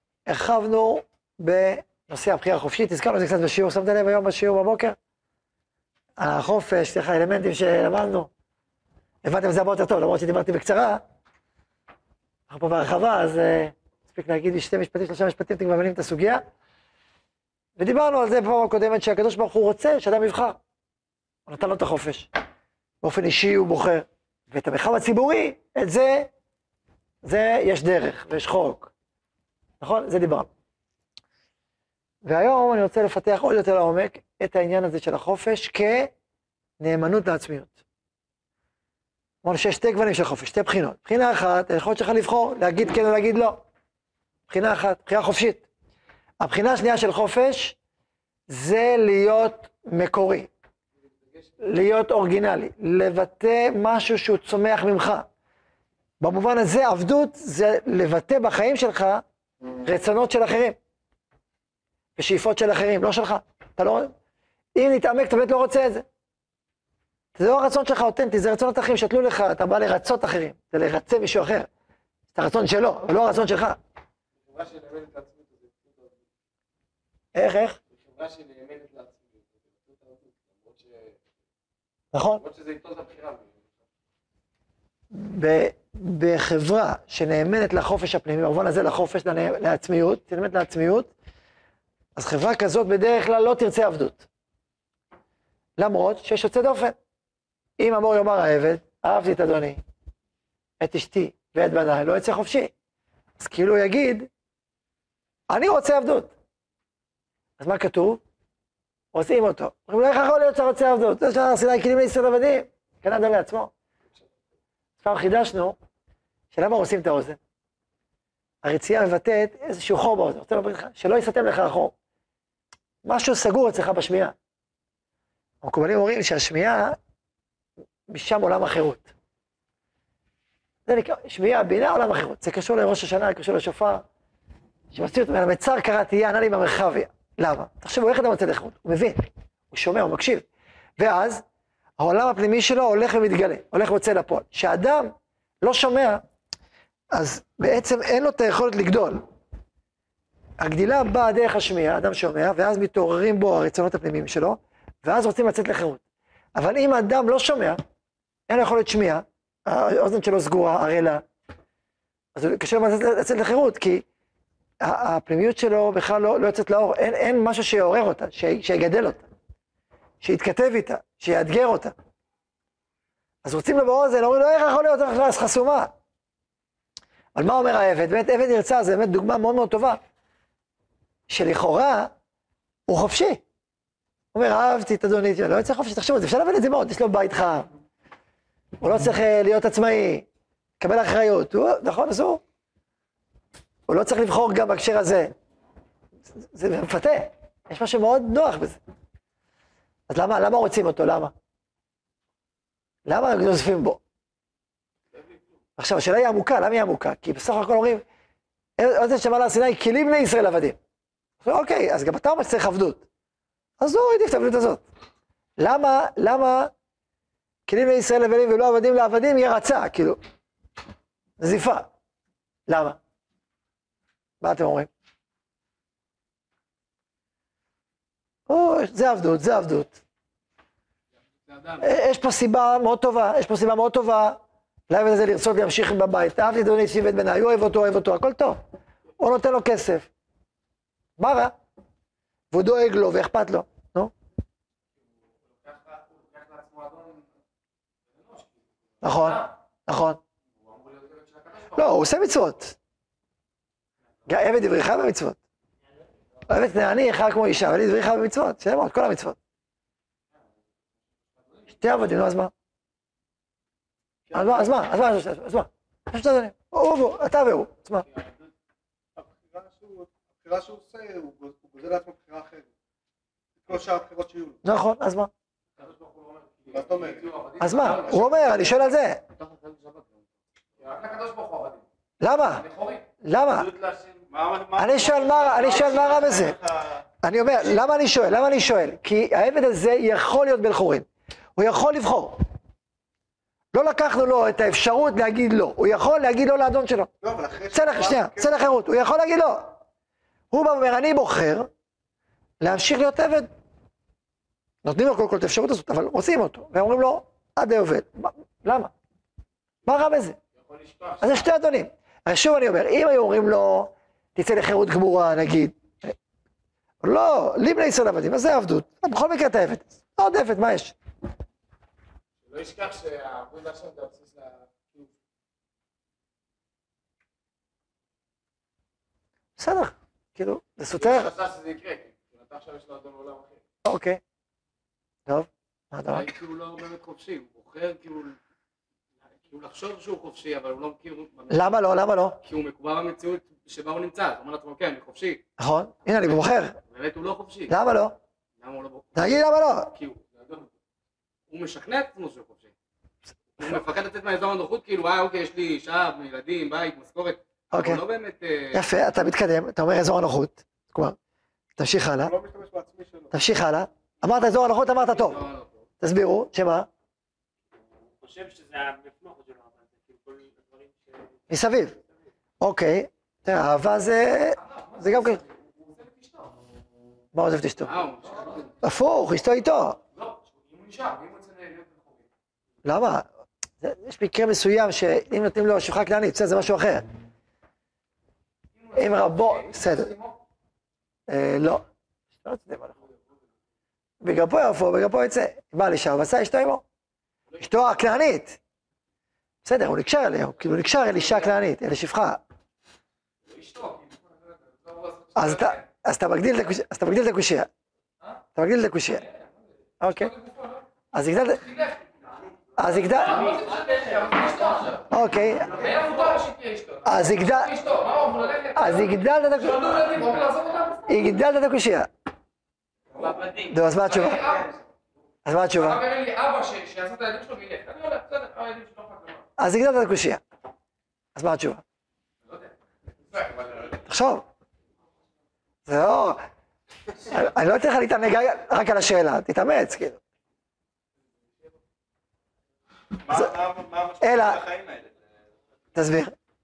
הרחבנו בנושא הבחירה החופשית, הזכרנו את זה קצת בשיעור, שמת לב היום בשיעור בבוקר? החופש, סליחה, אלמנטים שלמדנו. הבנתם את זה הרבה יותר טוב, למרות שדיברתי בקצרה. אנחנו פה בהרחבה, אז מספיק uh, להגיד לי שתי משפטים, שלושה משפטים, אתם כבר מבינים את הסוגיה. ודיברנו על זה בפעם הקודמת, שהקדוש ברוך הוא רוצה שאדם יבחר. הוא נתן לו את החופש. באופן אישי הוא בוחר. ואת המרחב הציבורי, את זה, זה יש דרך ויש חוק. נכון? זה דיברנו. והיום אני רוצה לפתח עוד יותר לעומק את העניין הזה של החופש כנאמנות לעצמיות. אמרנו שיש שתי גוונים של חופש, שתי בחינות. בחינה אחת, היכולת שלך לבחור, להגיד כן או להגיד לא. בחינה אחת, בחינה חופשית. הבחינה השנייה של חופש זה להיות מקורי, להיות אורגינלי, לבטא משהו שהוא צומח ממך. במובן הזה עבדות זה לבטא בחיים שלך רצונות של אחרים ושאיפות של אחרים, לא שלך. אתה לא... אם נתעמק, אתה באמת לא רוצה את זה. זה לא הרצון שלך אותנטי, זה רצונות אחרים שתלו לך, אתה בא לרצות אחרים, זה לרצה מישהו אחר. זה הרצון שלו, ולא הרצון שלך. איך, איך? נכון. בחברה שנאמנת לחופש הפנימי, במובן הזה לחופש, לעצמיות, שנאמנת לעצמיות, אז חברה כזאת בדרך כלל לא תרצה עבדות. למרות שיש יוצא דופן. אם אמור יאמר העבד, אהבתי את אדוני, את אשתי ואת בניי, לא יצא חופשי. אז כאילו הוא יגיד, אני רוצה עבדות. אז מה כתוב? עושים אותו. אומרים לו, איך יכול להיות שאתה רוצה עבדות? זה שהר סיני כלים לישראל עבדים. אדם לעצמו. פעם חידשנו, שלמה עושים את האוזן? הרצייה מבטאת איזשהו חור באוזן, רוצה לומר לך, שלא יסתם לך החור. משהו סגור אצלך בשמיעה. המקובלים אומרים שהשמיעה, משם עולם החירות. זה נקרא, שמיעה, בינה, עולם החירות. זה קשור לראש השנה, קשור לשופר. שמסתיר אותו, המצר קראתי, ענה לי במרחביה. למה? תחשבו, איך אדם רוצה לחירות? הוא מבין, הוא שומע, הוא מקשיב. ואז, העולם הפנימי שלו הולך ומתגלה, הולך ויוצא לפועל. כשאדם לא שומע, אז בעצם אין לו את היכולת לגדול. הגדילה באה דרך השמיעה, אדם שומע, ואז מתעוררים בו הרצונות הפנימיים שלו, ואז רוצים לצאת לחירות. אבל אם אדם לא שומע, אין לו יכולת שמיעה, האוזן שלו סגורה, ערלה, אז קשה לו לצאת לחירות, כי הפנימיות שלו בכלל לא, לא יוצאת לאור, אין, אין משהו שיעורר אותה, שיגדל אותה, שיתכתב איתה, שיאתגר אותה. אז רוצים לו באוזן, אומרים לו, איך יכול להיות אז חסומה? אבל מה אומר העבד? באמת, עבד נרצע זה באמת דוגמה מאוד מאוד טובה, שלכאורה הוא חופשי. הוא אומר, אהבתי את אדוני, לא יוצא חופשי, תחשבו, אפשר להבין את זה מאוד, יש לו בית חם, הוא לא צריך אה, להיות עצמאי, לקבל אחריות, הוא, נכון, אז הוא, לא צריך לבחור גם בהקשר הזה. זה, זה מפתה, יש משהו מאוד נוח בזה. אז למה, למה רוצים אותו? למה? למה נוזפים בו? עכשיו, השאלה היא עמוקה, למה היא עמוקה? כי בסך הכל אומרים, עוד זה שמע להר סיני, כלים בני ישראל עבדים. אוקיי, אז גם אתה אומר שצריך עבדות. אז הוא העדיף את העבדות הזאת. למה, למה כלים בני ישראל עבדים ולא עבדים לעבדים יהיה רצה, כאילו, נזיפה. למה? מה אתם אומרים? זה עבדות, זה עבדות. יש פה סיבה מאוד טובה, יש פה סיבה מאוד טובה לעבד הזה לרצות להמשיך בבית. אהבתי אדוני אצלי ואת בניי, הוא אוהב אותו, אוהב אותו, הכל טוב. הוא נותן לו כסף. מה רע? והוא דואג לו ואכפת לו, נו. נכון, נכון. לא, הוא עושה מצוות. עבד עבריך במצוות. עבד תנעני אחד כמו אישה, אבל עבריך במצוות, שלמות, כל המצוות. שתי עבדים, נו, אז מה? אז מה, אז מה, אז מה, אז מה? יש שתי עבדים, הוא והוא, אתה והוא, אז מה? הבחירה שהוא עושה, הוא גוזר לעצמו בחירה אחרת. כל שאר הבחירות שיהיו. נכון, אז מה? אז מה? הוא אומר, אני שואל על זה. למה? למה? אני שואל מה, אני שואל מה רע בזה. אני אומר, למה אני שואל? למה אני שואל? כי העבד הזה יכול להיות בן חורין. הוא יכול לבחור. לא לקחנו לו את האפשרות להגיד לא. הוא יכול להגיד לא לאדון שלו. לא, אבל אחרי... צא שנייה, צא לחירות. הוא יכול להגיד לא. הוא בא ואומר, אני בוחר להמשיך להיות עבד. נותנים לו קודם כל את האפשרות הזאת, אבל רוצים אותו. והם אומרים לו, עד. מה- למה? מה רע בזה? אז יש שתי אדונים. שוב אני אומר, אם היו אומרים לו, תצא לחירות גמורה, נגיד. לא, ליבני ישראל עבדים, אז זה עבדות. בכל מקרה אתה עבד. עוד עבד, מה יש? לא ישכח שהעבודה שם זה הבסיס ל... בסדר, כאילו, זה סותר. הוא חשש שזה יקרה, כי אתה עכשיו יש לו אדון עולם אחר. אוקיי. טוב, מה אתה אומר? כאילו לא באמת חופשי, הוא בוחר כאילו, כאילו לחשוב שהוא חופשי, אבל הוא לא כאילו, למה לא? למה לא? כי הוא מקובע במציאות שבה הוא נמצא, אז הוא אומר לעצמו, כן, אני חופשי, נכון, הנה אני בוחר. באמת הוא לא חופשי. למה לא? למה הוא לא? תגיד למה לא? כי הוא, הוא משכנע את עצמו שהוא חופשי. הוא מפחד לצאת מהאזור הנוחות, כאילו, אה, אוקיי, יש לי אישה, ילדים, בית, משכורת. אוקיי. הוא לא באמת... אה, יפה, אתה מתקדם, אתה אומר אזור הנוחות. כלומר, תמשיך הלאה, הוא לא משתמש בעצמי שלו. תמשיך הלאה. אמרת אזור הנוחות, אמרת טוב. תסבירו, שמה? הוא חושב שזה המפלוכת שלו, אבל זה כאילו כל הדברים ש... מסביב. אוקיי. אהבה זה... זה גם כן. מה עוזב את אשתו? אה. הפוך, אשתו איתו. לא. למה? יש מקרה מסוים שאם נותנים לו שפחה כנענית, בסדר, זה משהו אחר. אם רבו, בסדר. אה, לא. יבוא, וגם פה יצא. בא לשם ועשה אשתו עמו. אשתו הכנענית. בסדר, הוא נקשר אליה, כאילו נקשר אל אישה כנענית, אל שפחה. אז אתה, אז אתה מגדיל את הקושייה, אז אתה מגדיל את הקושייה. אתה מגדיל את הקושייה. אוקיי. אז הגדלת, אז הגדל, אוקיי. אז הגדל? אז הגדלת את הקושייה. הגדלת את הקושייה. נו, אז מה התשובה? אז מה התשובה? אז הגדלת את הקושייה. אז מה התשובה? תחשוב. זה לא... אני לא אתן לך להתענג רק על השאלה, תתאמץ, כאילו. מה המשמעות של החיים האלה? תסביר.